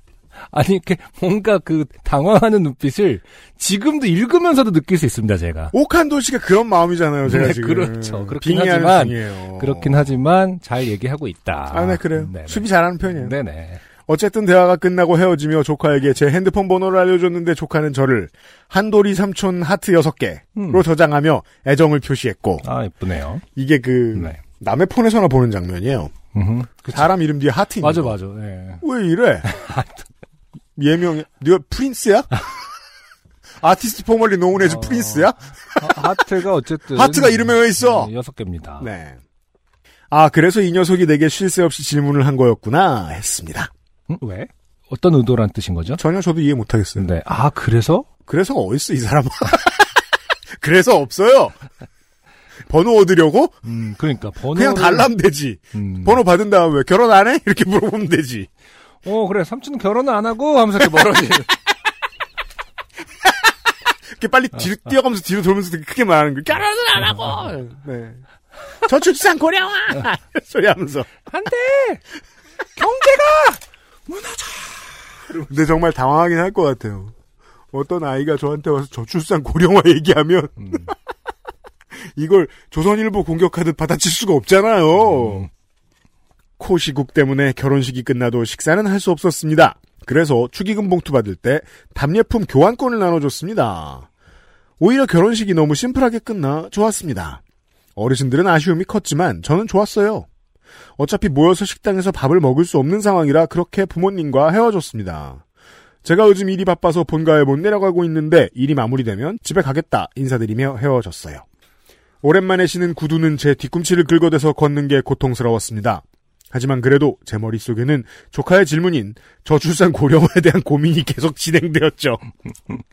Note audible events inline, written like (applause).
아니, 이렇게 뭔가 그 당황하는 눈빛을 지금도 읽으면서도 느낄 수 있습니다, 제가. 오칸도 씨가 그런 마음이잖아요, 제가 네, 지금. 그렇죠. 그렇긴 빙의하는 하지만, 중이에요. 그렇긴 하지만 잘 얘기하고 있다. 어. 아, 네, 그래요. 네네. 수비 잘하는 편이에요. 네네. 어쨌든 대화가 끝나고 헤어지며 조카에게 제 핸드폰 번호를 알려줬는데 조카는 저를 한돌이 삼촌 하트 6개로 음. 저장하며 애정을 표시했고, 아, 예쁘네요. 이게 그, 네. 남의 폰에서나 보는 장면이에요. 음흠. 그쵸. 사람 이름 뒤에 하트 있는 맞아, 거. 맞아. 예. 왜 (laughs) 이래? 예명, 네가 프린스야? 아티스트 포멀리 노은에서 어. 프린스야? 하- (laughs) 하트가 어쨌든. 하트가 이름에 왜 있어? 네, 여섯 개입니다. 네. 아, 그래서 이 녀석이 내게 쉴 새 없이 질문을 한 거였구나 했습니다. 음, 왜? 어떤 의도란 뜻인 거죠? 전혀 저도 이해 못하겠어요. 네. 아, 그래서? 그래서 어딨어, 이 사람아. (laughs) 그래서 없어요. 번호 얻으려고? 음, 그러니까 번호. 그냥 달라면 되지. 음. 번호 받은 다음에 결혼 안 해? 이렇게 물어보면 되지. 어, 그래. 삼촌은 결혼 안 하고 하면서 (laughs) 이렇게 멀어지. 네. 이렇게 빨리 뒤로 뛰어가면서 뒤로 돌면서 되게 크게 말하는 거. 결혼은 안 어. 하고! 네. 저출산 고령화! (laughs) 소리 하면서. 안 돼! 경제가! 근데 정말 당황하긴 할 것 같아요. 어떤 아이가 저한테 와서 저출산 고령화 (laughs) 얘기하면 음. 이걸 조선일보 공격하듯 받아칠 수가 없잖아요. 코 시국 때문에 결혼식이 끝나도 식사는 할 수 없었습니다. 그래서 축의금 봉투 받을 때 답례품 교환권을 나눠줬습니다. 오히려 결혼식이 너무 심플하게 끝나 좋았습니다. 어르신들은 아쉬움이 컸지만 저는 좋았어요. 어차피 모여서 식당에서 밥을 먹을 수 없는 상황이라 그렇게 부모님과 헤어졌습니다. 제가 요즘 일이 바빠서 본가에 못 내려가고 있는데 일이 마무리되면 집에 가겠다 인사드리며 헤어졌어요. 오랜만에 신은 구두는 제 뒤꿈치를 긁어대서 걷는 게 고통스러웠습니다. 하지만 그래도 제 머릿속에는 조카의 질문인 저출산 고령화에 대한 고민이 계속 진행되었죠.